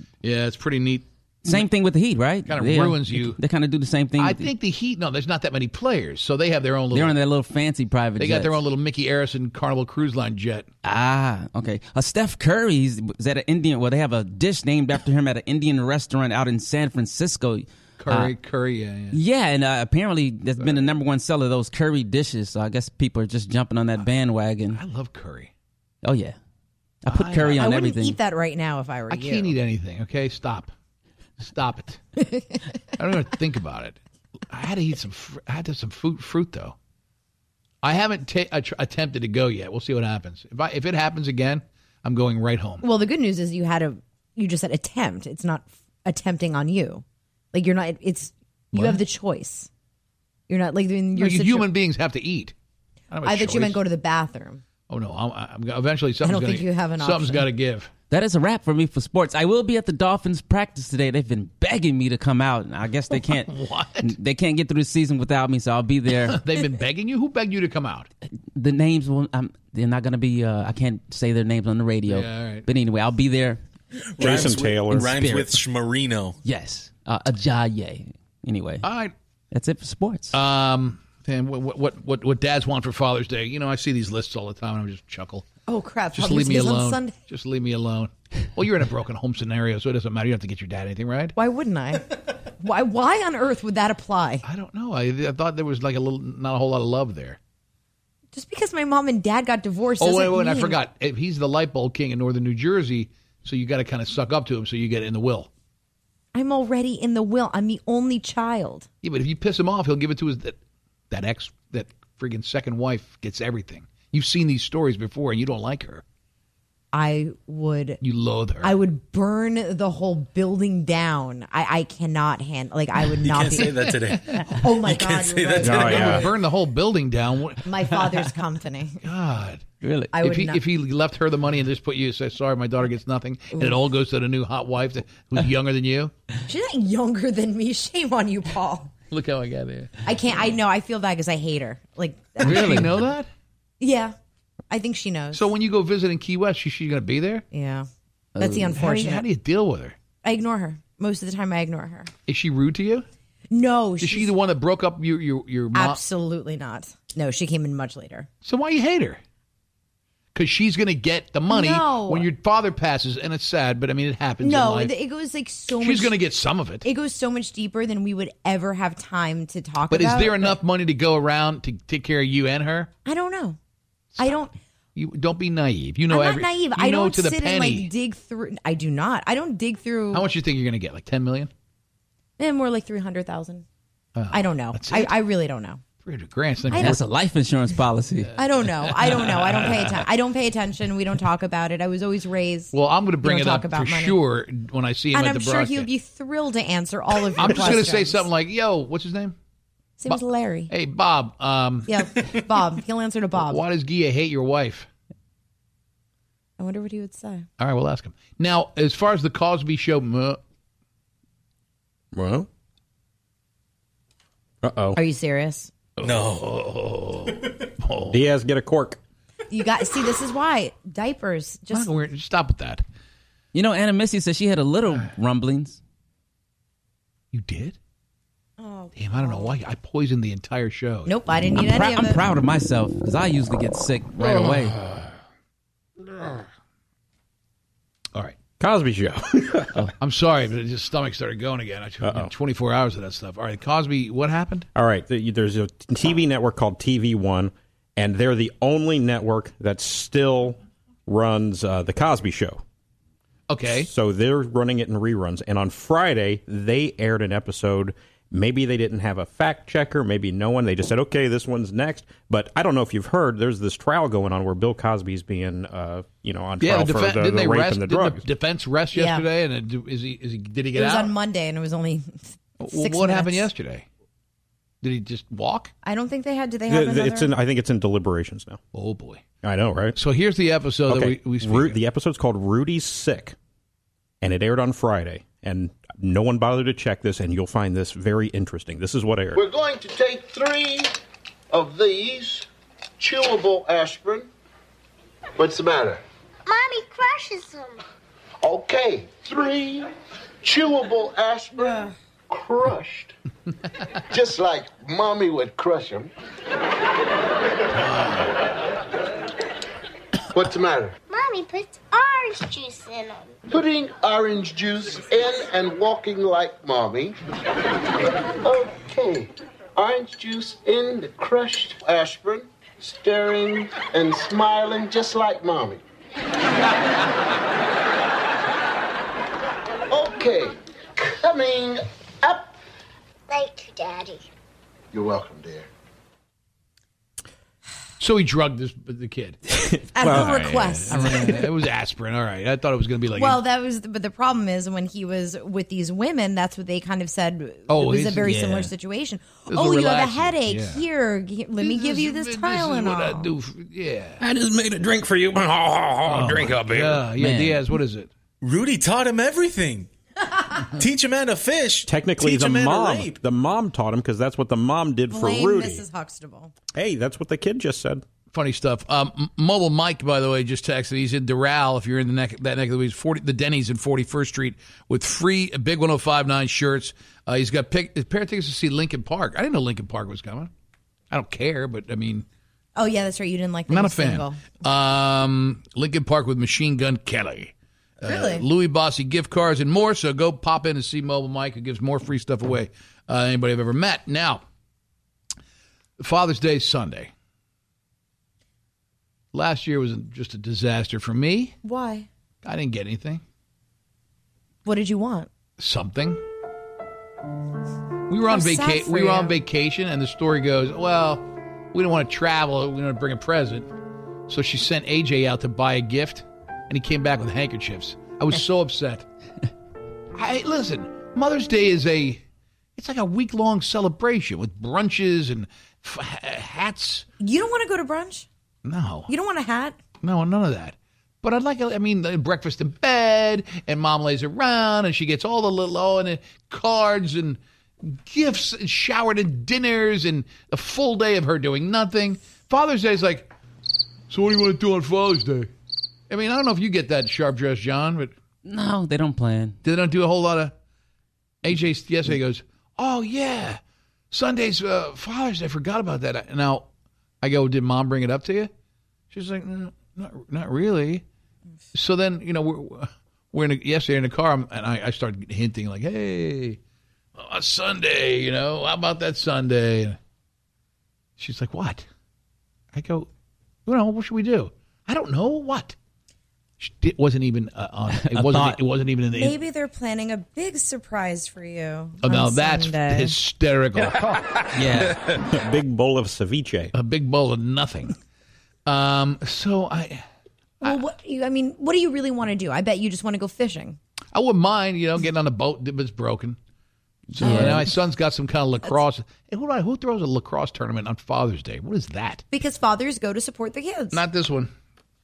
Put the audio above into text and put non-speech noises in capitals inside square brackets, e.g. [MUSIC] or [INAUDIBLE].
Yeah, it's pretty neat. Same thing with the Heat, right? Kinda ruins you. They, kind of do the same thing. I with the- think the Heat. No, there's not that many players, so they have their own they're little. on their little fancy private. They got their jets. own little Mickey Arison Carnival Cruise Line jet. Ah, okay. Uh, Steph Curry he's, is at an Indian. Well, they have a dish named after him at an Indian restaurant out in San Francisco. Uh, Curry, Curry, yeah, yeah. Yeah, and uh, apparently that's been the number one seller. Those curry dishes. So I guess people are just jumping on that bandwagon. I love curry. Oh yeah, I put curry I on wouldn't everything. eat that right now if I were I you. can't eat anything. Okay, stop, stop it. [LAUGHS] I don't even think about it. I had to eat some. Fr- I had to have some fruit. Fruit though. I haven't ta- I tr- attempted to go yet. We'll see what happens. If I if it happens again, I'm going right home. Well, the good news is you had a you just said attempt. It's not f- attempting on you. Like you're not. It's you have the choice. You're not like in your You situ- human beings have to eat. I, don't have I a thought you meant choice. go to the bathroom. Oh no! I'm, I'm gonna- eventually something's think gonna- you have an something's option. got to give. That is a wrap for me for sports. I will be at the Dolphins practice today. They've been begging me to come out, and I guess they can't. [LAUGHS] What? They can't get through the season without me, so I'll be [LAUGHS] there. They've [LAUGHS] been begging you. Who begged you to come out? the names will. I'm, they're not gonna be. Uh, I can't say their names on the radio. Yeah, all right. But anyway, I'll be there. Jason Rhymes with- Taylor. rhymes Spirit. with Schmarino. Yes, uh, Ajayi. Anyway, All right. that's it for sports. Um, and what what what what dads want for Father's Day? You know, I see these lists all the time, and I just chuckle. Oh crap! Just Father's leave me Day's on alone. Sunday. [LAUGHS] Just leave me alone. Well, you're in a broken home scenario, so it doesn't matter. You don't have to get your dad anything, right? Why wouldn't [LAUGHS] I? why? Why on earth would that apply? I don't know. I, I thought there was like a little, not a whole lot of love there. Just because my mom and dad got divorced. Oh wait, doesn't wait, I mean- forgot. If he's the light bulb king in northern New Jersey, so you got to kind of suck up to him, so you get in the will. I'm already in the will. I'm the only child. Yeah, but if you piss him off, he'll give it to his that, that ex, that friggin' second wife gets everything. You've seen these stories before, and you don't like her. I oh would. You loathe her. I would burn the whole building down. I, I cannot handle. Like I would You not can't be. say that today. [LAUGHS] Oh my god! say you're that right. Oh, I yeah. would burn the whole building down. What- My father's [LAUGHS] company. God. really? I if would he not- if he left her the money and just put you say sorry my daughter gets nothing and it all goes to the new hot wife that, [LAUGHS] who's younger than you She's not younger than me. [LAUGHS] Shame on you, Paul. look how I got there I can't. I know. I feel bad because I hate her. Like, really know that yeah, I think she knows. so when you go visit in Key West she she's gonna be there Uh, yeah, that's the how do, you, unfortunate. how do you deal with her I ignore her most of the time. I ignore her. is she rude to you No, is she's she the one that broke up your your your mom absolutely not. No, she came in much later. so why you hate her because she's gonna get the money No. when your father passes and it's sad but I mean it happens in No, life. th- it goes like so. she's much, gonna get some of it It goes so much deeper than we would ever have time to talk. but is about. there enough money to go around to take care of you and her I don't know. I don't. you don't be naive you know I'm every not naive. you I know don't to the sit penny and like dig through. I do not. I don't dig through. How much do you think you're going to get? Like 10 million? Eh, more like three hundred thousand. I don't know. I, I really don't know. 300 grand. It's not even That's worth a life insurance policy. I don't know. I don't know. I don't pay attention. I don't pay attention. We don't talk about it. I was always raised. Well, I'm going to bring We it don't up talk about for money. sure when I see him and at I'm the sure broadcast. he'll be thrilled to answer all of your I'm just going going to say something like, yo, what's his name? Same as Larry. Hey, Bob, um, [LAUGHS] Yeah, Bob. He'll answer to Bob. why does Gia hate your wife? I wonder what he would say. All right, we'll ask him. Now, as far as the Cosby Show, muh, Well. Uh oh. Are you serious? No. Diaz, get a cork. You got see. This is why diapers. I'm Just not wearing- stop with that. You know, Anna Missy said she had a little rumblings. You did? Oh, Damn, I don't know why I poisoned the entire show. nope. I didn't need Prou- any of I'm it. proud of myself because I usually get sick right away. All right. Oh, Cosby [LAUGHS] Show. I'm sorry, but his stomach started going again. I took 24 hours of that stuff. All right, Cosby, what happened? All right. th- There's a TV network called TV One, and they're the only network that still runs uh, The Cosby Show. Okay. So they're running it in reruns. And on Friday, they aired an episode. Maybe they didn't have a fact checker. Maybe no one. They just said, okay, this one's next. But I don't know if you've heard, there's this trial going on where Bill Cosby's being, uh, you know, on Yeah, trial the, for defen- the, didn't the they rape rest? and the didn't drugs. the defense rest Yeah. yesterday? And uh, do- is he, is he? Did he It get was out? on Monday, and it was only. Six Well, what minutes. happened yesterday? Did he just walk? I don't think they had. Did they have The- the- another? it's in, I think it's in deliberations now. Oh boy! I know, right? So here's the episode Okay. that we, we speak Ru- of. the episode's called Rudy's Sick, and it aired on Friday. And no one bothered to check this, and you'll find this very interesting. This is what aired. We're going to take three of these chewable aspirin. What's the matter? Mommy crushes them. Okay, three chewable aspirin crushed. Just like mommy would crush them. What's the matter? Mommy puts orange juice in them. Putting orange juice in and walking like mommy. Okay. Orange juice in the crushed aspirin, staring and smiling just like mommy. Okay. Coming up. Thank you, Daddy. You're welcome, dear. so he drugged this the kid. at her request. it was aspirin. All right, I thought it was going to be like Well, that was, but the problem is when he was with these women, that's what they kind of said. Oh, it was a he's- very yeah. similar situation. was oh, a you have a relaxant, headache. yeah. Here, g- let me This give is- you this this is what I Tylenol. do. For, yeah, I just made a drink [LAUGHS] for you. Oh, drink up here. yeah, yeah. Man. Diaz, what is it? Rudy taught him everything. Teach a man to fish. Technically, Teach the a man to mom, rape. the mom taught him because that's what the mom did Blame for Rudy. Mrs. Huxtable. Hey, that's what the kid just said. Funny stuff. Um, M- Mobile Mike, by the way, just texted. He's in Doral. If you're in the neck, that neck of the woods, 40, the Denny's in 41st Street with free Big 1059 shirts. Uh, he's got pick, a pair of tickets to see Lincoln Park. I didn't know Lincoln Park was coming. I don't care, but I mean, Oh yeah, that's right. You didn't like. I'm the not a new fan. single. Um, Lincoln Park with Machine Gun Kelly. Uh, Really? Louis Bossy gift cards and more. So go pop in and see Mobile Mike, who gives more free stuff away uh, than anybody I've ever met. Now, Father's Day is Sunday. Last year was just a disaster for me. Why? I didn't get anything. What did you want? Something. We were on That's sad vacation. for We were on you. vacation, and the story goes, "Well, we don't want to travel. We don't want to bring a present." So she sent AJ out to buy a gift, and he came back with handkerchiefs. I was [LAUGHS] so upset. I listen. Mother's Day is a, it's like a week long celebration with brunches and f- hats. You don't want to go to brunch. No, You don't want a hat. no, none of that. But I'd like, a- I mean, the breakfast in bed, and mom lays around, and she gets all the little, oh, and the cards and gifts, and showered and dinners, and a full day of her doing nothing. Father's Day is like, so what do you want to do on Father's Day? I mean, I don't know if you get that sharp dress, John, but No, they don't plan. they don't do a whole lot of. AJ yesterday goes, oh, yeah, Sunday's uh, Father's Day. I forgot about that. Now, I go, did mom bring it up to you? She's like, "Mm, not, not really. So then, you know, we're, we're in a, yesterday in the car, I'm- and I, I started hinting like, hey, uh, Sunday, you know, how about that Sunday? She's like, what? I go, you know, what should we do? I don't know what. She- It wasn't even uh, on. [LAUGHS] It wasn't. thought. It wasn't even in the. Maybe they're planning a big surprise for you. Oh, on now that's Sunday. [LAUGHS] hysterical. [LAUGHS] Yeah. A big bowl of ceviche. a big bowl of nothing. Um, so I, Well, what, you, I mean, what do you really want to do? I bet you just want to go fishing. I wouldn't mind, you know, getting on a boat that was broken. So you know, my son's got some kind of lacrosse. Hey, who, do I- who throws a lacrosse tournament on Father's Day? What is that? Because fathers go to support the kids. Not this one.